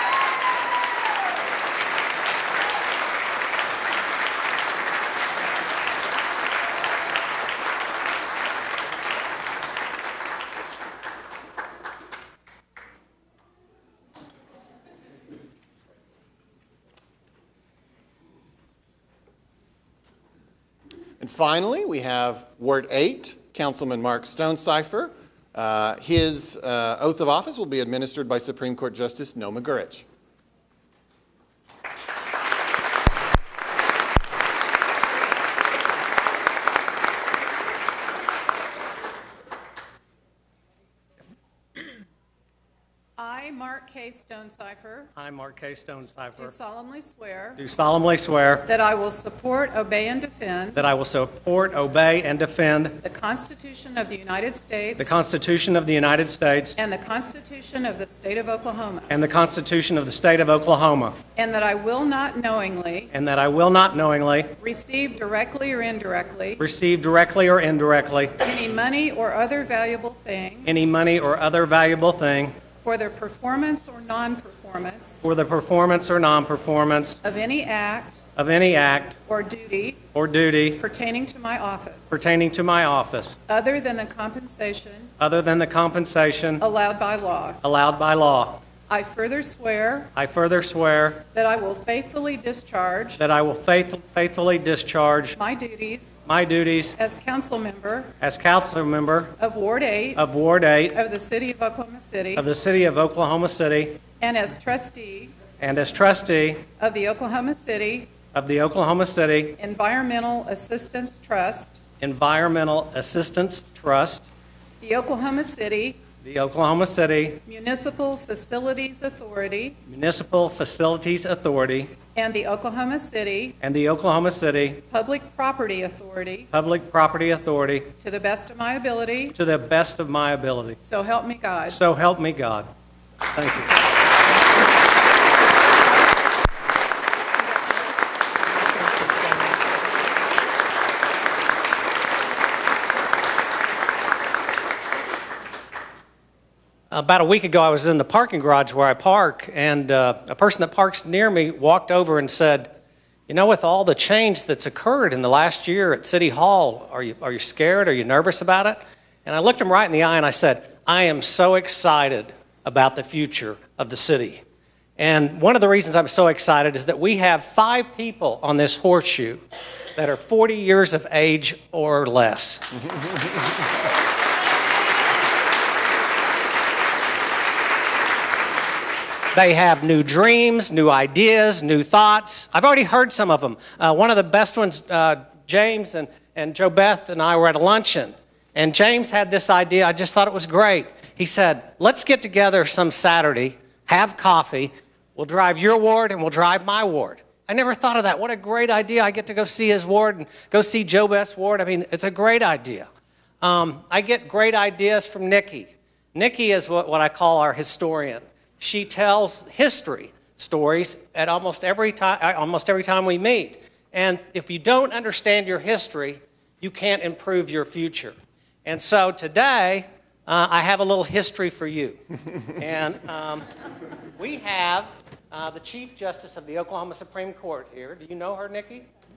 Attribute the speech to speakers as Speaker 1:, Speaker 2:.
Speaker 1: And finally, we have Ward 8, Councilman Mark Stonecipher. Uh, His uh, oath of office will be administered by Supreme Court Justice Noam Gurich.
Speaker 2: I, Mark K. Stonecipher,
Speaker 3: I, Mark K.
Speaker 2: do
Speaker 3: Stonecipher,
Speaker 2: solemnly swear
Speaker 3: do solemnly swear
Speaker 2: that I will support, obey, and defend
Speaker 3: that I will support, obey, and defend
Speaker 2: the Constitution of the United States
Speaker 3: the Constitution of the United States
Speaker 2: and the Constitution of the State of Oklahoma,
Speaker 3: and the Constitution of the State of Oklahoma,
Speaker 2: and that I will not knowingly
Speaker 3: and that I will not knowingly
Speaker 2: receive directly or indirectly
Speaker 3: receive directly or indirectly
Speaker 2: any money or other valuable thing
Speaker 3: any money or other valuable thing
Speaker 2: for the performance or non-performance
Speaker 3: for the performance or non-performance
Speaker 2: of any act
Speaker 3: of any act
Speaker 2: or duty
Speaker 3: or duty
Speaker 2: pertaining to my office,
Speaker 3: pertaining to my office,
Speaker 2: other than the compensation
Speaker 3: other than the compensation
Speaker 2: allowed by law.
Speaker 3: allowed by law.
Speaker 2: I further swear
Speaker 3: I further swear
Speaker 2: That I will faithfully discharge
Speaker 3: that I will faith- faithfully discharge
Speaker 2: my duties
Speaker 3: my duties
Speaker 2: as council member
Speaker 3: as council member
Speaker 2: of Ward 8
Speaker 3: of Ward 8
Speaker 2: of the City of Oklahoma City
Speaker 3: of the City of Oklahoma City
Speaker 2: and as trustee
Speaker 3: and as trustee
Speaker 2: of the Oklahoma City
Speaker 3: of the Oklahoma City
Speaker 2: Environmental Assistance Trust,
Speaker 3: Environmental Assistance Trust,
Speaker 2: the Oklahoma City
Speaker 3: the Oklahoma City
Speaker 2: Municipal Facilities Authority,
Speaker 3: Municipal Facilities Authority,
Speaker 2: and the Oklahoma City
Speaker 3: and the Oklahoma City
Speaker 2: Public Property Authority
Speaker 3: Public Property Authority
Speaker 2: to the best of my ability,
Speaker 3: to the best of my ability.
Speaker 2: so help me God.
Speaker 3: So help me God. Thank you. About a week ago, I was in the parking garage where I park, and uh, a person that parks near me walked over and said, "You know, with all the change that's occurred in the last year at City Hall, are you are you scared? Are you nervous about it?" And I looked him right in the eye and I said, "I am so excited about the future of the city." And one of the reasons I'm so excited is that we have five people on this horseshoe that are 40 years of age or less. They have new dreams, new ideas, new thoughts. I've already heard some of them. Uh, one of the best ones, uh, James and, and Joe Beth and I were at a luncheon, and James had this idea. I just thought it was great. He said, Let's get together some Saturday, have coffee. We'll drive your ward and we'll drive my ward. I never thought of that. What a great idea. I get to go see his ward and go see Joe Beth's ward. I mean, it's a great idea. Um, I get great ideas from Nikki. Nikki is what, what I call our historian. She tells history stories at almost every time, almost every time we meet. And if you don't understand your history, you can't improve your future. And so today, uh, I have a little history for you. and um, we have uh, the Chief Justice of the Oklahoma Supreme Court here. Do you know her, Nikki?